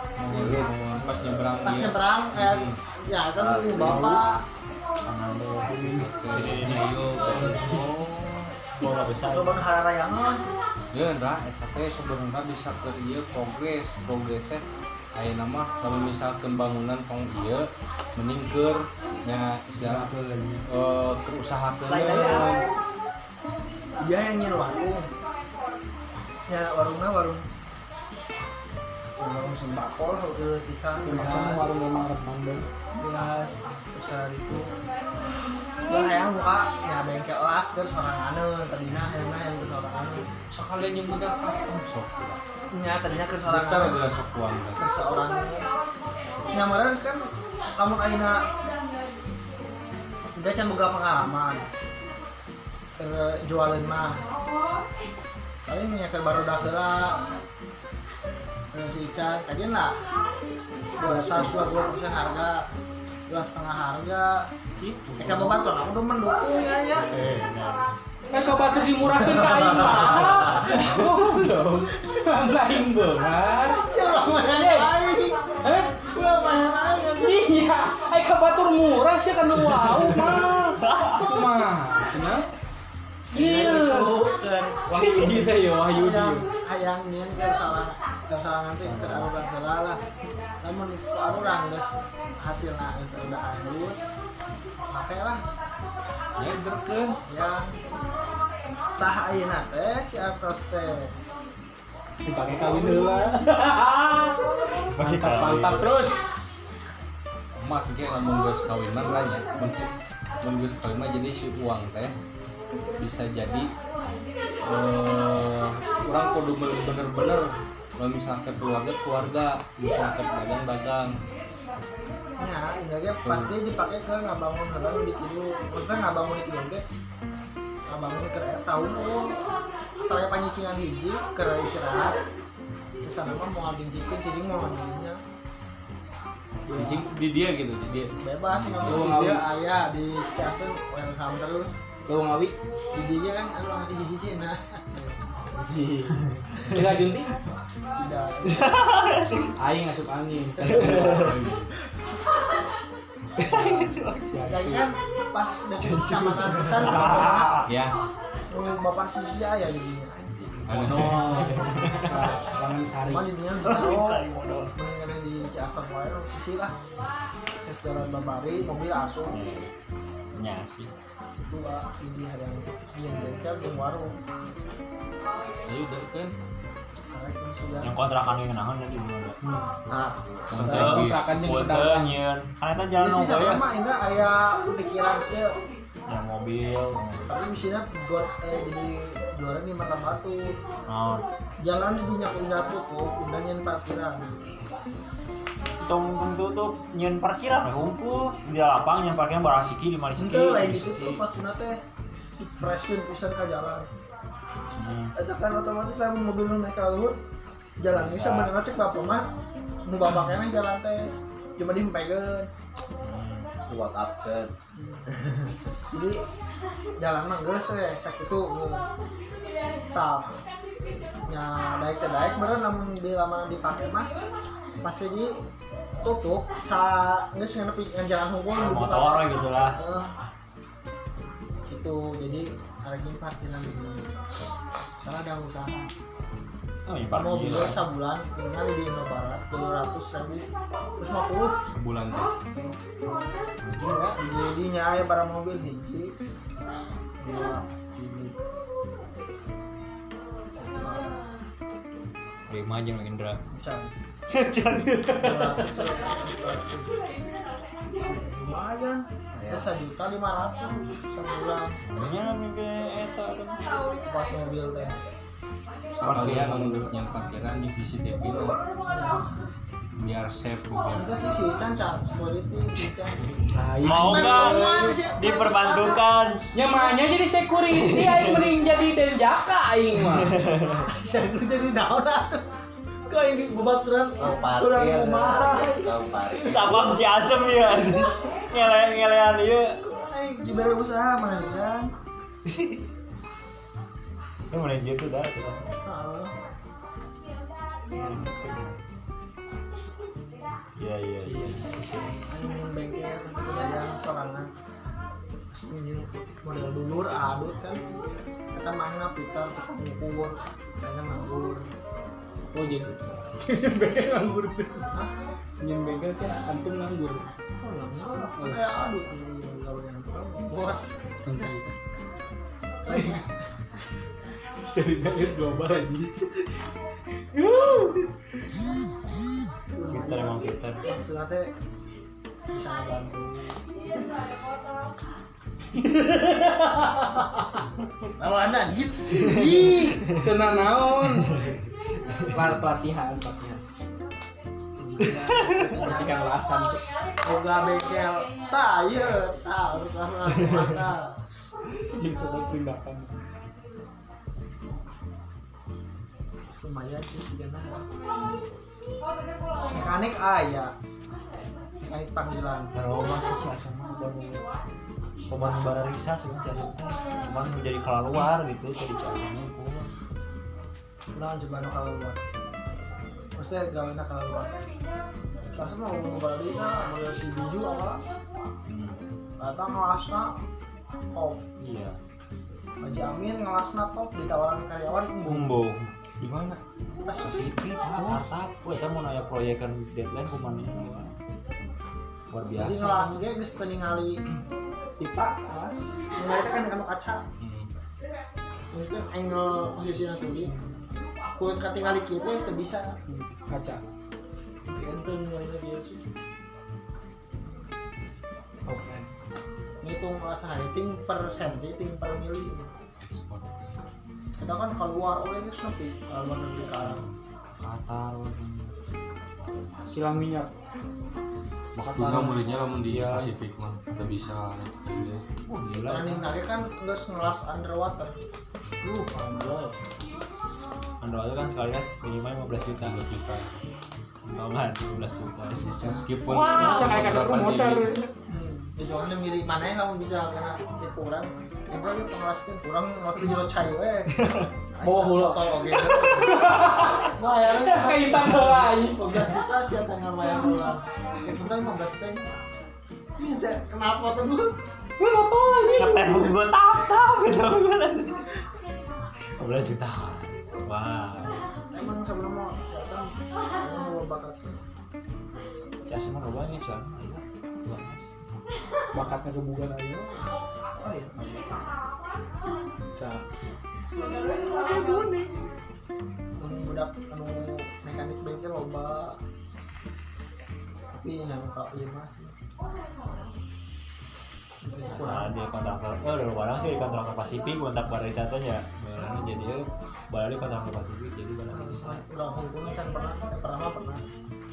Pas nyebrang Pas dia. nyebrang kayak ya kan lu bapak. Ke ini yuk. Oh. bola besar Kalau hara rayangan, Ya, Ndra, eta teh sebenarnya bisa ke ieu progres, progresnya ayeuna mah kalau misalkan bangunan tong ieu mending keur nya istilah eh keusahakeun. lain aja. Dia yang nyewa warung. Ya warungnya warung warung sembako lah ke kita Masa warung memang remang dong. gelas terus hari itu lah yang muka ya bengkel las terus orang anu tadinya akhirnya yang ke orang anu Sekalian yang muda pas. Sok. ya tadinya ke orang Bentar anu aja sok kuang. ke seorang nyamaran kan kamu kaina udah can boga pengalaman terjualin mah paling nya ke baru dakela si Ican kajian lah biasa dua puluh persen harga dua setengah harga Gitu. Eka bapak tuh aku udah mendukung ya ya eh nah Eh sobat tuh dimurahin ke aing mah. Oh dong. Lain beungar. ulah main aing Eh? ulah main aing Iya, aing ka batur murah sih kan wow mah. Mah. Cenah. Gitu. Wahyu Iya, kita ya Wahyu. yang hayang nyen kesalahan kesalahan sih ke arurang heula lah namun ke arurang geus hasilna geus udah halus make lah Ya, derkeun. yang tah ayeuna teh si Atos teh Dipakai kawin heula. pasti Mantap terus. Mak ge lamun geus kawin mah Ndra, nya. Mun mun geus kawin mah jadi si uang teh bisa jadi eh kurang kudu bener-bener kalau misalkan keluarga keluarga misalkan dagang dagang nya ieu ge Ya, pasti dipake ke ngabangun heula nu di kieu maksudnya ngabangun di kieu ge ngabangun ke eta tahun saya panyicingan hiji ke istirahat sesana mah mau ngambil cicing cicing mau ngambilnya Cicing di dia gitu di dia bebas nggak Lu usah ngawi. dia ayah di Chasen welcome terus Lo ngawi. di dia kan anu ada di hiji nah Ji. Kita junti. tidak Aing asup angin. jadi kan pas dekat kecamatan pesan ya nu Oh, bapak si Susi ayah di dinya anu Bangun sari. cuma di dinya oh mendingan di Chasen wae lu Susi lah akses jalan babari mobil asuh nya Iya, sih itu lah di dia yang dia bengkel di warung ayo derkeun Assalamualaikum Nah, sudah yang kontrakan yang kenalan tadi belum nah Strategis. kontrakan yang Punten pedagang. nyeun. Kan eta ini jalan sih nongkrong sama ya. mah enggak ayah pikiran kieu Yang mobil. tapi misalnya got eh, jadi jualan di mata batu Nah, jalan di nyak indah tutup udah nyen parkiran tong tong tutup nyeun parkiran we hukum di lapang nyeun parkiran barasiki di mana siki. itu lain ditutup pas sudah teh preskin pisan ke jalan Iya. itu kan otomatis lamun mobil nu naik ka luhur jalan bisa Bisa. bener cek bapak mah nu babaknya nih jalan teh cuma diempegeun buat update jadi jalan mah geus we sakitu geus tah nya daek teh daek bener namun di lama dipake mah pasti di tutup sa geus ngenepi ngan jalan hukum motor gitu lah Eh, itu Gitu, jadi ada gini parkiran dulu karena ada usaha oh ya sama parkir mobil lah. sebulan tinggal di Indo Barat dua ratus ribu terus lima puluh bulan teh Juga. jadi nyaya ya, para mobil hiji dua ini lima aja sama Indra Iya, bisa lumayan terus juta lima ratus sebulan Iya, mimpinya Eta tuh. buat mobil teh sekalian untuk yang parkiran di CCTV lo biar safe juga itu sih si Ican cantik security si Ican Mau nggak diperbantukan? Nyamanya jadi security aing mending jadi denjaka aing mah. saya dulu jadi naon atuh kok ini bebaturan Kau kurang parkir marah Kau parkir Sabab jasem ya. iya. Ngelean-ngelean ieu. Eh, diberi usaha mana Ican Ini mulai gitu dah. Heeh. Iya, iya, iya. anjing bengkel yang sorangan anjing model dulur adut kan kita mana pita ngukur kayaknya nganggur Oh jadi bengkel nganggur. Nyen bengkel kan antum nganggur. oh lah lah kayak adut anjing, gawe yang kurang. bos Seri banget global aja. Fitur emang fitur. maksudnya teh bisa ngebantu Lawan anjir. Ih, kena naon. Pel- pelatihan, pelatihan. Percikan lasan tuh. Boga bengkel. Tah, iya, tah, urut lah, lah, lah, tah. Yang sebut tindakan. Lumayan sih sih kan. Mekanik ayah. Mekanik panggilan. Kalau masih jasem mah udah mau Peman bara risa sih jasem teh. Cuman menjadi keluar gitu tadi jasemnya kurang. Nah, coba anak kalau luar. Maksudnya gak enak kalau luar. Soalnya mau ngomong pada desa, mau si biju apa? Datang ngelasna top. Iya. Haji Amin ngelasna top ditawaran karyawan embung. Bumbo. di mana Pas masih Mantap. Wah, kita mau nanya proyekan deadline kumannya. Luar Jadi biasa. ngelas ge geus teu ningali pipa ngelas. Mereka kan kanu kaca. Mungkin angle posisinya sulit. Kue ketinggali kiri eh, teu bisa. Kaca. Enten ngelasnya dia sih. Oke. Ngitung ngelas rating per senti, ting per mili. ekspor Kita kan keluar oleh geus nepi, ya, kalau luar negeri kan. sekarang. Qatar. lagi. Silang minyak. waktu nggak mulainya lamun di Pasifik mah kita bisa gitu. Oh, gila. Training nage kan geus ngelas underwater. Uh, Android. Android itu kan sekali tes minimal 15 juta. 15 juta. Tambahan 15 juta. meskipun Wah, cuma kayak kasih beberapa promotor. diri Hmm. Jadi orang milih mana yang kamu bisa karena kita kurang. Ya, Yang kurang itu ngelaskan kurang waktu di jero cai we. Bohong lu. Tol oge. Bayar Kayak hitam bola aing. 15 juta siapa yang ngebayar ulang. Kita 15 juta ini. Iya, Cak. kenapa tuh Bu? Gue nggak tahu aja. Ngetem gue tap tap gitu. 15 juta. Wah, Emang sebelum mau jasa, mau bakat. cas emang lo banyak cuan. Dua emas. Bakatnya kebugan aja. Oh iya. Cak. Mun budak anu mekanik bengkel loba. Tapi yang tak lima sih. Mungkin kurang. Salah dia kontraktor. Ya udah lupa sih di kontraktor Pasifik, kontrak bar wisatanya. Bayarnya jadi ya, balik kontraktor Pasifik jadi bar wisata. udah hubungan kan pernah kan pernah pernah